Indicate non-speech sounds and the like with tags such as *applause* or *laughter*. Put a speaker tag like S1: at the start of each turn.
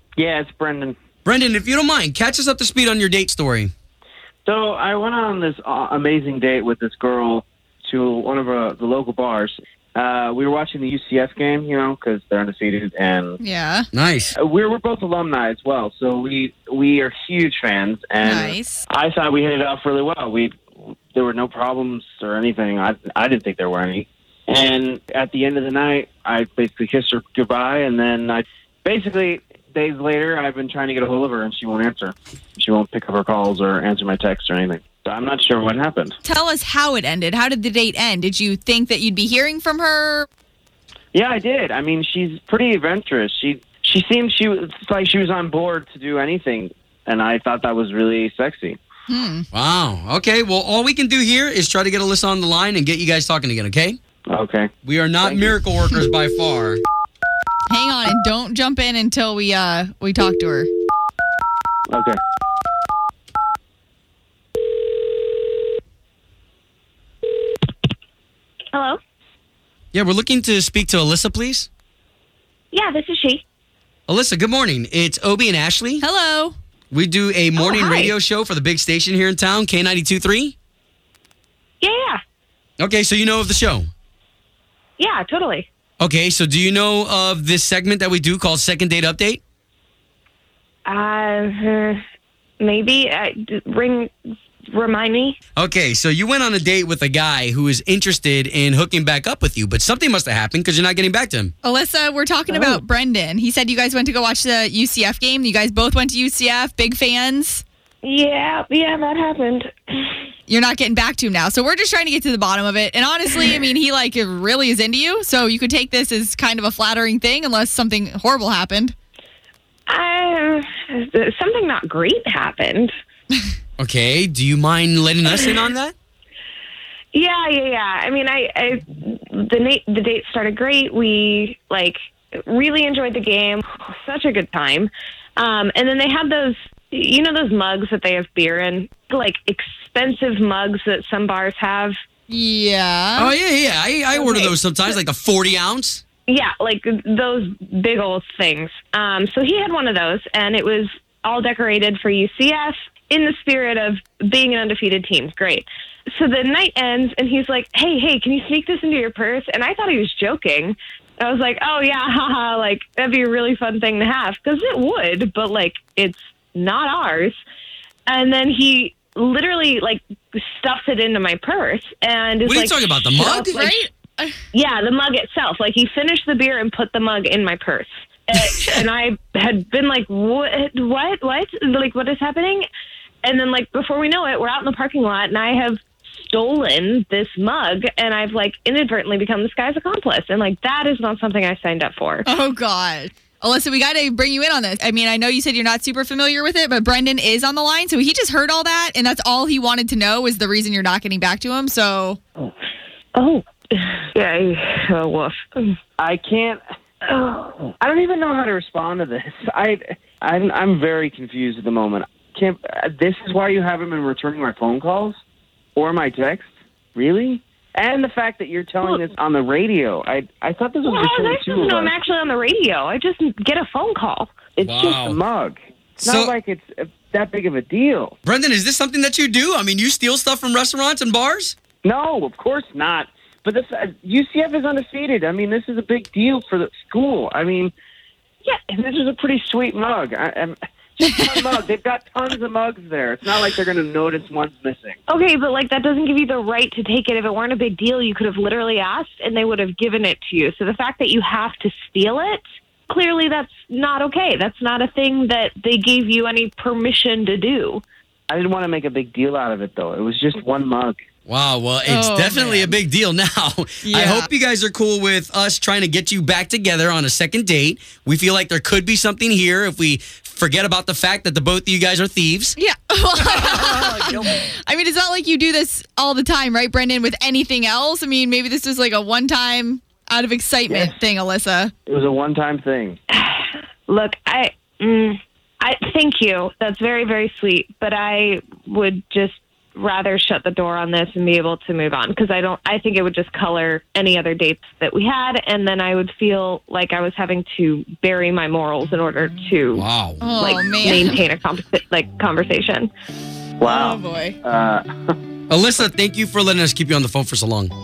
S1: Yeah, it's Brendan.
S2: Brendan, if you don't mind, catch us up to speed on your date story.
S1: So I went on this uh, amazing date with this girl to one of uh, the local bars. Uh, we were watching the UCF game, you know, because they're undefeated, and
S3: Yeah.
S2: Nice.
S1: uh, we're, we're both alumni as well. So we we are huge fans, and
S3: Nice.
S1: I thought we hit it off really well. We there were no problems or anything. I I didn't think there were any. And at the end of the night, I basically kissed her goodbye, and then I basically days later, I've been trying to get a hold of her, and she won't answer. She won't pick up her calls or answer my texts or anything. So I'm not sure what happened.
S3: Tell us how it ended. How did the date end? Did you think that you'd be hearing from her?
S1: Yeah, I did. I mean, she's pretty adventurous. She she seemed she was it's like she was on board to do anything, and I thought that was really sexy.
S2: Wow. Okay. Well, all we can do here is try to get Alyssa on the line and get you guys talking again, okay?
S1: Okay.
S2: We are not miracle workers by far.
S3: Hang on and don't jump in until we uh we talk to her.
S1: Okay.
S4: Hello?
S2: Yeah, we're looking to speak to Alyssa, please.
S4: Yeah, this is she.
S2: Alyssa, good morning. It's Obie and Ashley.
S3: Hello.
S2: We do a morning
S4: hi.
S2: radio show for the big station here in town, K92.3.
S4: Yeah, yeah.
S2: Okay, so you know of the show.
S4: Yeah, totally.
S2: Okay, so do you know of this segment that we do called Second Date Update?
S4: Uh, maybe uh, d- ring remind me.
S2: Okay, so you went on a date with a guy who is interested in hooking back up with you, but something must have happened because you're not getting back to him.
S3: Alyssa, we're talking about Brendan. He said you guys went to go watch the UCF game. You guys both went to UCF, big fans.
S4: Yeah, yeah, that happened.
S3: You're not getting back to him now. So we're just trying to get to the bottom of it. And honestly, I mean, he like really is into you. So you could take this as kind of a flattering thing unless something horrible happened.
S4: Um, th- something not great happened.
S2: Okay, do you mind letting us in on
S3: *laughs*
S2: that?
S4: Yeah, yeah, yeah. I mean, I, I the na- the date started great. We like really enjoyed the game. Such a good time. Um, and then they had those, you know, those mugs that they have beer in, like expensive mugs that some bars have.
S3: Yeah.
S2: Oh, yeah, yeah. I, I order
S4: Okay.
S2: those sometimes, like the 40 ounce.
S4: Yeah, like those big old things. Um, so he had one of those, and it was all decorated for UCF in the spirit of being an undefeated team. Great. So the night ends, and he's like, "Hey, hey, can you sneak this into your purse?" And I thought he was joking. I was like, "Oh yeah, *laughs* haha! Like that'd be a really fun thing to have because it would, but like it's not ours." And then he literally like stuffs it into my purse and is
S2: What are you
S4: like,
S2: talking about, the mug?
S4: "Shove, like,
S3: Right?
S4: yeah, the mug itself. Like he finished the beer and put the mug in my purse. And, *laughs* and I had been like, what, what, what? Like, what is happening? And then, like, before we know it, we're out in the parking lot, and I have stolen this mug, and I've like inadvertently become this guy's accomplice, and like that is not something I signed up for.
S3: Oh God. Alyssa, we got to bring you in on this. I mean, I know you said you're not super familiar with it, but Brendan is on the line, so he just heard all that, and that's all he wanted to know was the reason you're not getting back to him. So,
S4: Oh, yeah, I- oh, woof.
S1: I can't. I don't even know how to respond to this. I I'm, I'm very confused at the moment. Can't. uh, This is why you haven't been returning my phone calls or my texts, really. And the fact that you're telling this on the radio, I I thought this was
S4: Well, how was
S1: between
S4: I
S1: the
S4: supposed to
S1: two
S4: know
S1: of
S4: I'm
S1: us.
S4: actually on the radio? I just get a phone call.
S1: It's just
S2: Wow.
S1: a mug. It's
S2: So-
S1: not like it's uh, that big of a deal.
S2: Brendan, is this something that you do? I mean, you steal stuff from restaurants and bars?
S1: No, of course not. But this uh, UCF is undefeated. I mean, this is a big deal for the school. I mean, yeah, and this is a pretty sweet mug. I, I'm, just one *laughs* mug. They've got tons of mugs there. It's not like they're going to notice one's missing.
S4: Okay, but like that doesn't give you the right to take it. If it weren't a big deal, you could have literally asked and they would have given it to you. So the fact that you have to steal it, clearly that's not okay. That's not a thing that they gave you any permission to do.
S1: I didn't want to make a big deal out of it, though. It was just one mug.
S2: Wow, well, it's
S3: Oh,
S2: definitely
S3: man.
S2: a big deal *laughs* now. I
S3: Yeah.
S2: hope you guys are cool with us trying to get you back together on a second date. We feel like there could be something here if we forget about the fact that the both of you guys are thieves.
S3: yeah. *laughs* I mean, it's not like you do this all the time, right, Brendan? With anything else? I mean, maybe this is like a one-time out of excitement thing, Alyssa.
S1: It was a one-time thing.
S4: Look, I mm, I thank you. That's very very sweet, but I would just rather shut the door on this and be able to move on because I don't I think it would just color any other dates that we had and then I would feel like I was having to bury my morals in order to
S2: Wow.
S3: Oh
S4: like
S3: man.
S4: maintain a comp- like conversation.
S3: Oh
S1: Wow.
S3: boy.
S1: Uh,
S2: Alyssa, thank you for letting us keep you on the phone for so long.